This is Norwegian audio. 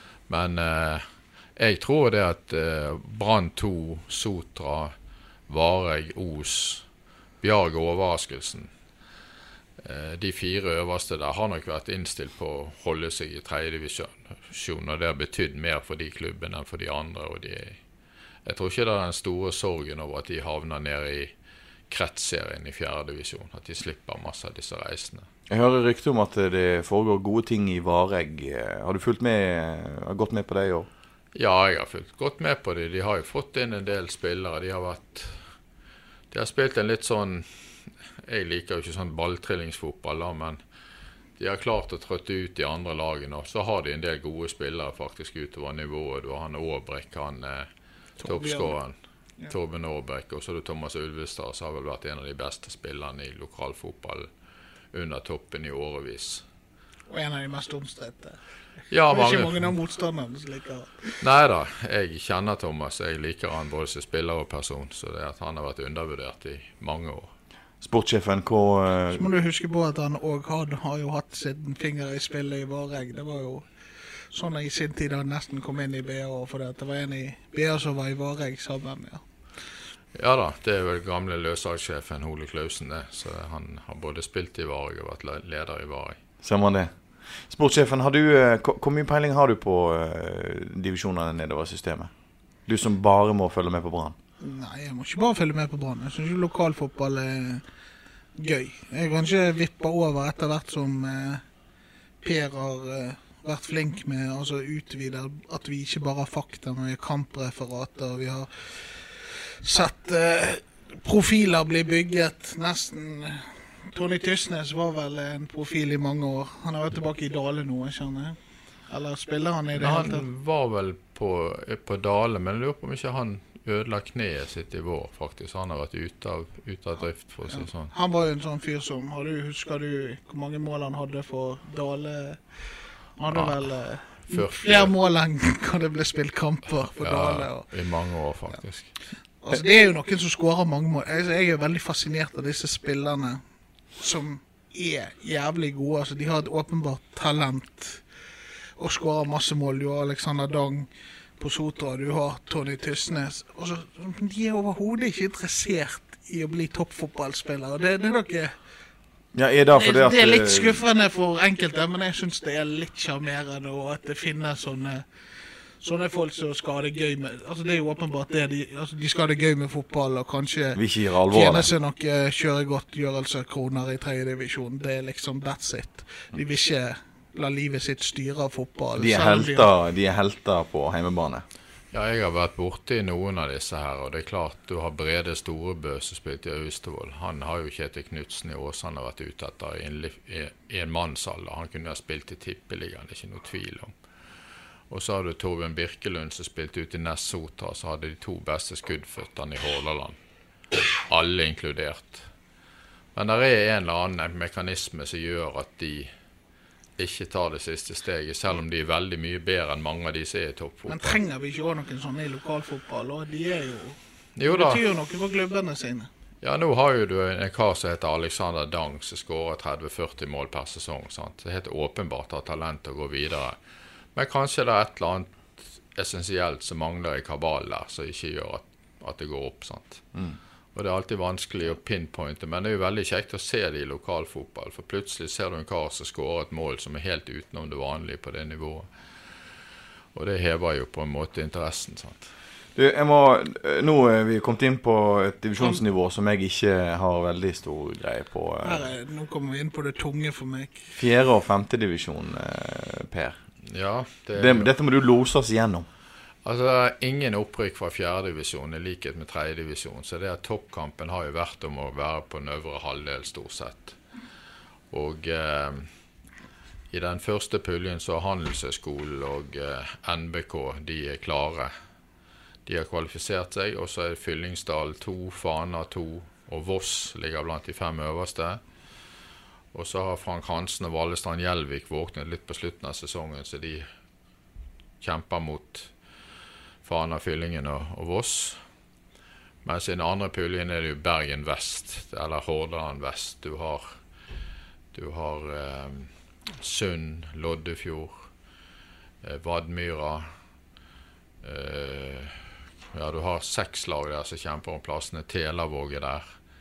Men eh, jeg tror det at eh, Brann 2, Sotra, Vareg, Os, Bjarg og Overraskelsen Eh, De fire øverste der har nok vært innstilt på å holde seg i tredjedivisjon, og det har betydd mer for de klubbene enn for de andre. og de, Jeg tror ikke det er den store sorgen over at de havner ned i kretsserien i fjerdedivisjon. At de slipper masse av disse reisene. Jeg hører rykter om at det foregår gode ting i Varegg. Har du fulgt med, har gått med på det i år? Ja, jeg har fulgt godt med på det. De har jo fått inn en del spillere. De har vært De har spilt en litt sånn Jeg liker jo ikke sånn balltrillingsfotball, da, men de har klart å trøtte ut de andre lagene. Og så har de en del gode spillere faktisk utover nivået. Du har han Aabrek, han eh, toppskåreren. Torben Aabrek. Og så har du Thomas Ulvestad, som har vel vært en av de beste spillerne i lokalfotball under toppen i årevis. Og en av de mest omstridte. Ja, Det er ikke mange av motstanderne som liker han. Nei da, jeg kjenner Thomas. Jeg liker han både som spiller og person. Så det at han har vært undervurdert i mange år. Sportssjefen, hva eh, Så må du huske på at han òg har, jo hatt sin finger i spillet i Varegg. Det var jo sånn i sin tid han nesten kom inn i BA, for det var en i BA som var i Varegg sammen. ja. Ja da, det er vel gamle løssalgssjefen Ole Klausen, det. Så han har både spilt i Vareg og vært leder i Vareg. Ser man det? Sportssjefen, du, eh, hvor hvor mye peiling har du på eh, divisjonene nedover systemet? Du som bare må følge med på Brann. Nei, jeg må ikke bare følge med på Brann. Jeg syns lokalfotball er gøy. Jeg kan ikke vippe over etter hvert som eh, Per har eh, vært flink med altså utvide at vi ikke bare har fakta, men vi har kampreferater. Vi har sett eh, profiler bli bygget nesten Tony Tysnes var vel en profil i mange år. Han har vært tilbake i Dale nå, kjenner jeg. Eller spiller han i det hele tatt? han var vel på, på Dale, men jeg lurer på om ikke han ødela kneet sitt i vår, faktisk. Han har vært ute av, ute av drift, for å si det sånn. Han var jo en sånn fyr som har du, Husker du hvor mange mål han hadde for Dale? Han hadde Ja, vel eh, flere mål enn hva det ble spilt kamper for Dale. Og, i mange år, faktisk. altså, det er jo noen som skårer mange mål. Jeg, jeg er veldig fascinert av disse spillerne som er jævlig gode. Altså, de har et åpenbart talent og skårer masse mål. Du har Alexander Dang på Sotra, du har Tony Tysnes. altså, de er overhodet ikke interessert i å bli toppfotballspillere. Det, det er noe Ja, er det det, det er litt eh, skuffende for enkelte, men jeg syns det er litt sjarmerende at det finnes sånne Sånne folk som skal ha det gøy med Altså Det er jo åpenbart det. De, altså, de skal ha det gøy med fotball og kanskje tjene seg noen kjøregodtgjørelsekroner i tredjedivisjon. Det er liksom that's it. De vil ikke la livet sitt styre av fotball. De er helter, de er helter på heimebane. Ja, jeg har vært borti noen av disse her, og det er klart du har Brede Storebø som spilte i Austevoll. Han har jo Kjetil Knutsen i Åsane vært ute etter i en, mannsalder. Han kunne ha spilt i Tippeligaen, det er ikke noe tvil om. Og så har du Torbjørn Birkelund som spilte ute i Ness Sotra, så hadde de to beste skuddføttene i Hordaland. Alle inkludert. Men det er en eller annen mekanisme som gjør at de ikke tar det siste steget, selv om de er veldig mye bedre enn mange av de som er i toppfotball. Men trenger vi ikke òg noen sånne i lokalfotball? Og de er jo Jo da. betyr jo noe for klubbene sine. Ja, nå har jo du en kar som heter Alexander Dang, som skårer 30-40 mål per sesong. sant? Det er helt åpenbart har talent til å gå videre. Men kanskje det er et eller annet essensielt som mangler i kabalen der, som ikke gjør at, at det går opp. sant? Og det er alltid vanskelig å pinpointe, men det er jo veldig kjekt å se det i lokalfotball. For plutselig ser du en kar som skårer et mål som er helt utenom det vanlige på det nivået. Og det hever jo på en måte interessen. sant? Du, jeg må, nå er vi kommet inn på et divisjonsnivå som jeg ikke har veldig stor greie på. Her er, nå kommer vi inn på det tunge for meg. Fjerde- og femtedivisjon, eh, Per. Ja, det er Det, dette må du lose oss igjennom. Altså, det er ingen opprykk fra fjerdedivisjon i likhet med tredjedivisjon. Så det at toppkampen har jo vært om å være på den øvre halvdel, stort sett. Og eh, i den første puljen så er Handelshøyskolen og eh, NBK de er klare. De har kvalifisert seg. Og så er det Fyllingsdal 2, Fana 2 og Voss ligger blant de fem øverste. Og så har Frank Hansen og Vallestrand Gjelvik våknet litt på slutten av sesongen, så de kjemper mot Fana, Fyllingen og, og Voss. Mens i den andre puljen er det jo Bergen vest, eller Hordaland vest. Du har, du har eh, Sund, Loddefjord, eh, Vadmyra eh, Ja, du har seks lag der som kjemper om plassene. Telavåg er der.